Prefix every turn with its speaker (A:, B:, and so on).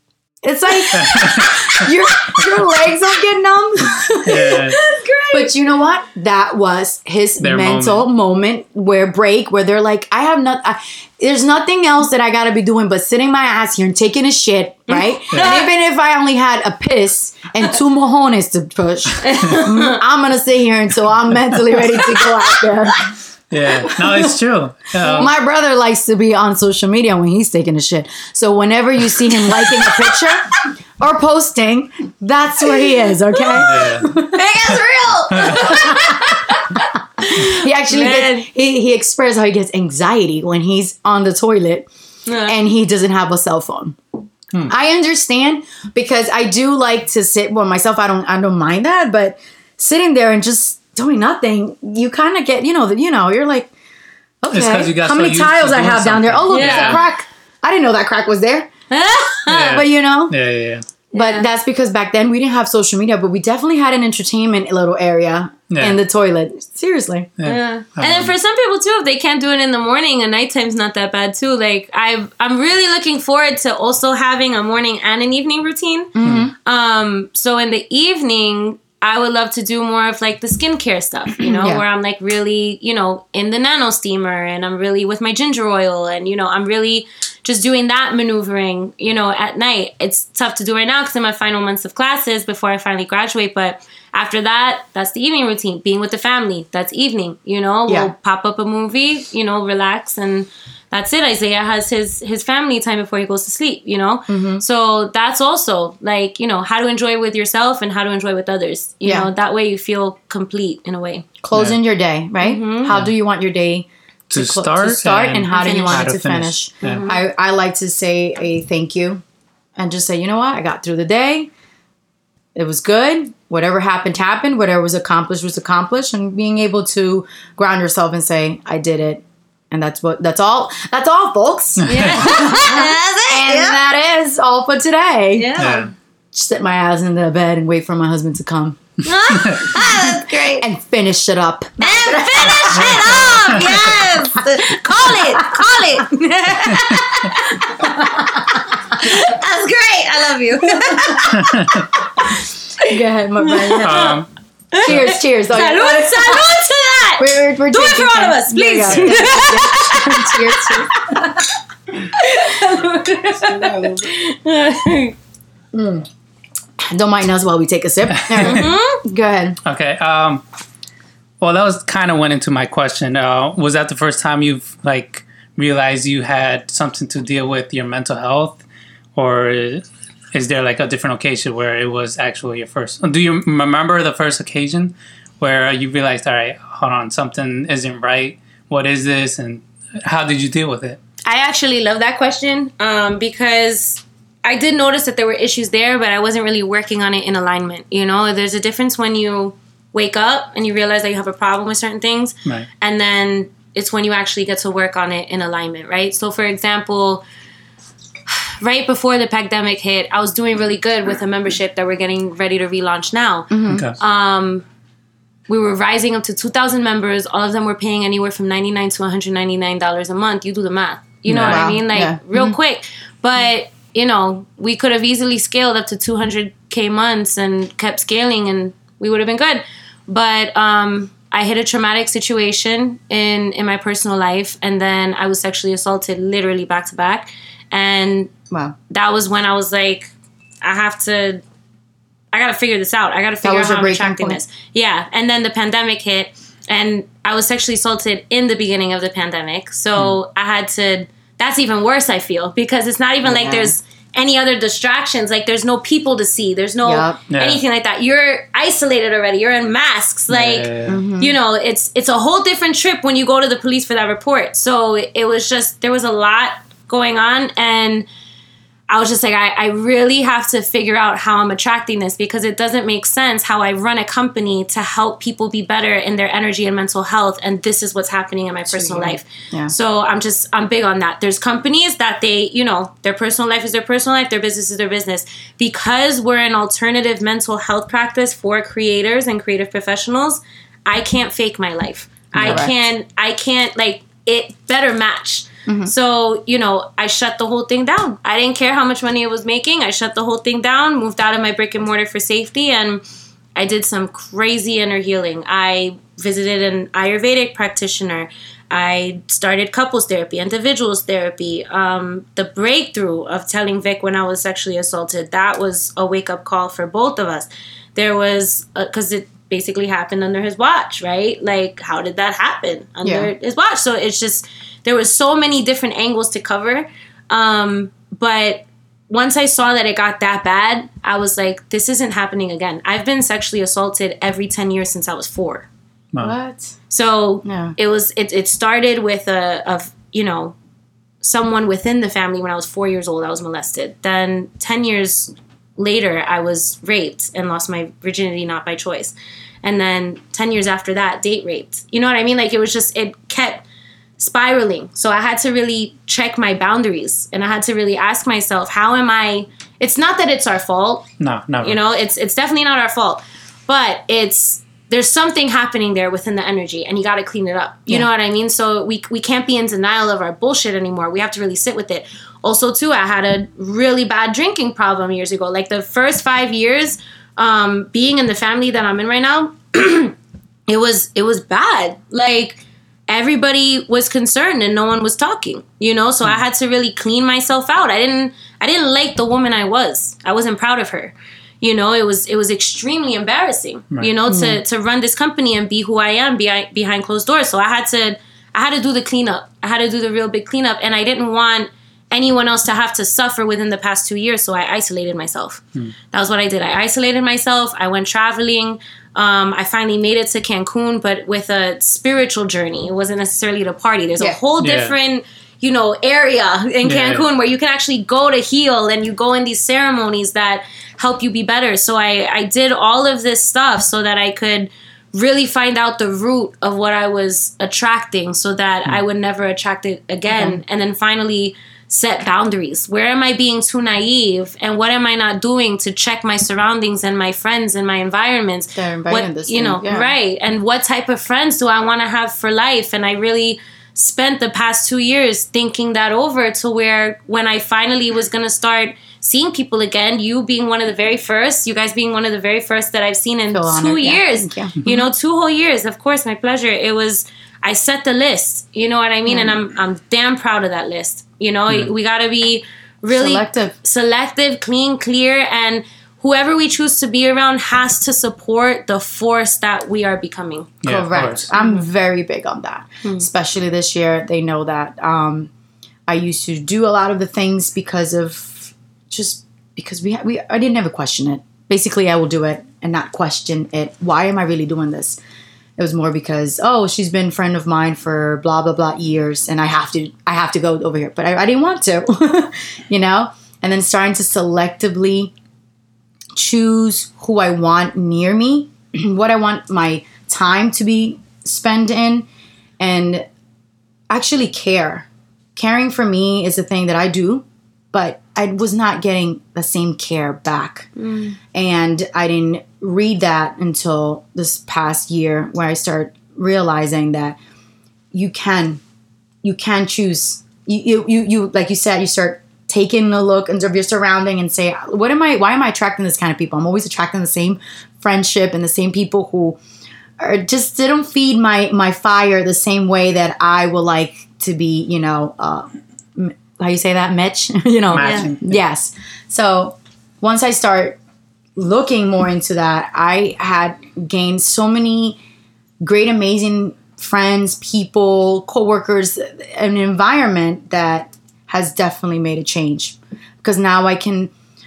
A: It's like your your legs don't get numb.
B: Yeah. Great.
A: But you know what? That was his
B: Their
A: mental moment. where break where they're like, I have not. I, there's nothing else that I gotta be doing but sitting my ass here and taking a shit, right? and even if I only had a piss and two mojones to push, I'm gonna sit here until I'm mentally ready to go out there.
B: Yeah. No, it's true. Um,
A: My brother likes to be on social media when he's taking a shit. So whenever you see him liking a picture or posting, that's where he is, okay?
B: yeah.
C: It's real.
A: He actually
C: Man.
A: gets he, he expresses how he gets anxiety when he's on the toilet and he doesn't have a cell phone. I understand because I do like to sit well myself I don't I don't mind that but sitting there and just doing nothing you kind of get you know that you know you're like okay
B: 'cause you got
A: how many
B: used to
A: tiles I
B: doing
A: have down there oh look
B: something.
A: there's a crack I didn't know that crack was there
B: Yeah.
A: but you know
B: yeah, yeah, yeah.
A: but that's because back then we didn't have social media but we definitely had an entertainment little area
B: Yeah.
A: in the toilet seriously
B: yeah.
C: Yeah. And then for some people too, if they can't do it in the morning, a nighttime's not that bad too. Like I, I'm really looking forward to also having a morning and an evening routine. Um, so in the evening, I would love to do more of like the skincare stuff, you know,
A: Yeah.
C: where I'm like really, you know, in the nano steamer and I'm really with my ginger oil and you know, I'm really just doing that maneuvering, you know, at night. It's tough to do right now because I'm my final months of classes before I finally graduate, but After that, that's the evening routine. Being with the family, that's evening. You know,
A: Yeah.
C: we'll pop up a movie, you know, relax, and that's it. Isaiah has his his family time before he goes to sleep. You know,
A: Mm-hmm.
C: so that's also like you know how to enjoy with yourself and how to enjoy with others. You
A: Yeah.
C: know, that way you feel complete in a way.
A: Closing your day, right?
C: Mm-hmm.
A: How do you want your day
B: to
A: cl-
B: start,
A: to start and, how do you want it
B: to
A: to finish?
B: finish. Yeah. Mm-hmm.
A: I, I like to say a thank you and just say, you know what, I got through the day. It was good. Whatever happened, happened. Whatever was accomplished was accomplished. And being able to ground yourself and say, I did it. And that's what that's all that's all folks. and
C: that's
A: that is all for today.
C: Yeah.
B: Yeah.
A: Sit my ass in the bed and wait for my husband to come
C: that's great.
A: and finish it up.
C: And finish it off. Yes. Call it. Call it. That's great. I love you.
A: Go ahead, my friend.
B: Um,
A: cheers, cheers. Oh,
C: Salud, salud to that.
A: We're, we're, we're
C: Do it for
A: drinking
C: all of us, please.
A: Yeah, yeah. cheers, cheers. Don't mind us while we take a sip. All right.
C: Mm-hmm.
A: Go ahead.
B: okay. Um, well, that was kind of went into my question. Uh, was that the first time you've like realized you had something to deal with your mental health, or is there like a different occasion where it was actually your first? Do you remember the first occasion where you realized, all right, hold on, something isn't right. What is this, and how did you deal with it?
C: I actually love that question um, because I did notice that there were issues there, but I wasn't really working on it in alignment. You know, there's a difference when you wake up and you realize that you have a problem with certain things,
B: Right.
C: and then it's when you actually get to work on it in alignment, right? So, for example, right before the pandemic hit, I was doing really good with a membership that we're getting ready to relaunch now.
B: Okay.
C: Um, we were rising up to 2,000 members. All of them were paying anywhere from 99 to 199 dollars a month. You do the math. You know
B: Yeah.
C: what I mean? Like
A: Yeah.
C: real quick. But you know, we could have easily scaled up to 200k months and kept scaling, and we would have been good. But um, I hit a traumatic situation in in my personal life, and then I was sexually assaulted, literally back to back, and
A: Wow.
C: that was when I was like, I have to, I got to figure this out. I got to figure out how I'm attracting
A: point?
C: this. Yeah. And then the pandemic hit, and I was sexually assaulted in the beginning of the pandemic. So I had to, that's even worse, I feel, because it's not even like there's any other distractions. Like there's no people to see, there's no
A: Yup.
B: Yeah.
C: anything like that. You're isolated already, you're in masks. Like,
B: Yeah.
A: Mm-hmm.
C: you know it's it's a whole different trip when you go to the police for that report so it, it was just there was a lot going on and i was just like I, I really have to figure out how i'm attracting this because it doesn't make sense how i run a company to help people be better in their energy and mental health. And this is what's happening in my personal life.
A: Yeah.
C: so i'm just i'm big on that. There's companies that they you know their personal life is their personal life. Their business is their business. Because we're an alternative mental health practice for creators and creative professionals i can't fake my life. I
A: Correct.
C: can i can't like it better match so you know i shut the whole thing down i didn't care how much money it was making i shut the whole thing down moved out of my brick and mortar for safety and I did some crazy inner healing. I visited an Ayurvedic practitioner. I started couples therapy, individuals therapy. Um, the breakthrough of telling Vic when I was sexually assaulted, that was a wake up call for both of us. There was, because it basically happened under his watch, right? Like, how did that happen under
A: Yeah.
C: his watch? So it's just, there was so many different angles to cover. Um, but once I saw that it got that bad, I was like, this isn't happening again. I've been sexually assaulted every 10 years since I was four.
A: What?
C: So
A: Yeah.
C: it was it, it started with a of you know someone within the family when I was four years old I was molested. Then ten years later I was raped and lost my virginity not by choice. And then ten years after that, date raped. You know what I mean? Like it was just it kept spiraling. So I had to really check my boundaries and I had to really ask myself, how am I it's not that it's our fault.
B: No, no.
C: you know it's it's definitely not our fault but it's there's something happening there within the energy and you got to clean it up. You
A: Yeah.
C: know what i mean? So we we can't be in denial of our bullshit anymore. We have to really sit with it. Also too i had a really bad drinking problem years ago. Like the first five years um being in the family that i'm in right now it was it was bad. Like everybody was concerned and no one was talking you know? So i mm. had to really clean myself out. I didn't i didn't like the woman i was. I wasn't proud of her you know? It was it was extremely embarrassing you know to mm. to run this company and be who i am behind behind closed doors. So i had to i had to do the cleanup. I had to do the real big cleanup. And i didn't want anyone else to have to suffer within the past two years. So i isolated myself. Hmm. That was what i did. I isolated myself. I went traveling um, i finally made it to cancun but with a spiritual journey it wasn't necessarily to party there's a
A: Yeah.
C: whole
B: Yeah.
C: different you know area in
B: Yeah.
C: cancun where you can actually go to heal and you go in these ceremonies that help you be better so i i did all of this stuff so that i could really find out the root of what i was attracting so that i would never attract it again and then finally set boundaries? Where am i being too naive? And what am i not doing to check my surroundings and my friends and my environments?
A: They're inviting
C: what
A: this
C: you know
A: yeah.
C: right. And what type of friends do i want to have for life? And i really spent the past two years thinking that over to where when i finally was going to start seeing people again you being one of the very first you guys being one of the very first that i've seen in
A: Feel
C: two
A: honored,
C: years.
A: Thank you.
C: you know two whole years. Of course my pleasure. It was i set the list. You know what i mean? And i'm i'm damn proud of that list you know we got to be really
A: Selective.
C: selective, clean, clear, and whoever we choose to be around has to support the force that we are becoming.
B: Yeah,
A: Correct. I'm very big on that. Especially this year, they know that um, I used to do a lot of the things because of just because we we I didn't ever question it. Basically, I will do it and not question it. Why am I really doing this? It was more because oh, she's been a friend of mine for blah blah blah years, and I have to I have to go over here, but I, I didn't want to, you know. And then starting to selectively choose who I want near me, what I want my time to be spent in, and actually care. Caring for me is a thing that I do, but I was not getting the same care back. Mm. And I didn't read that until this past year where I start realizing that you can you can choose. You you you, like you said you start taking a look into your surrounding and say what am i why am i attracting this kind of people? I'm always attracting the same friendship and the same people who are just they don't feed my my fire the same way that i would like to be you know uh how you say that? Mitch? You know?
B: Matching.
A: yes. So once i start looking more into that i had gained so many great amazing friends people coworkers an environment that has definitely made a change. Because now i can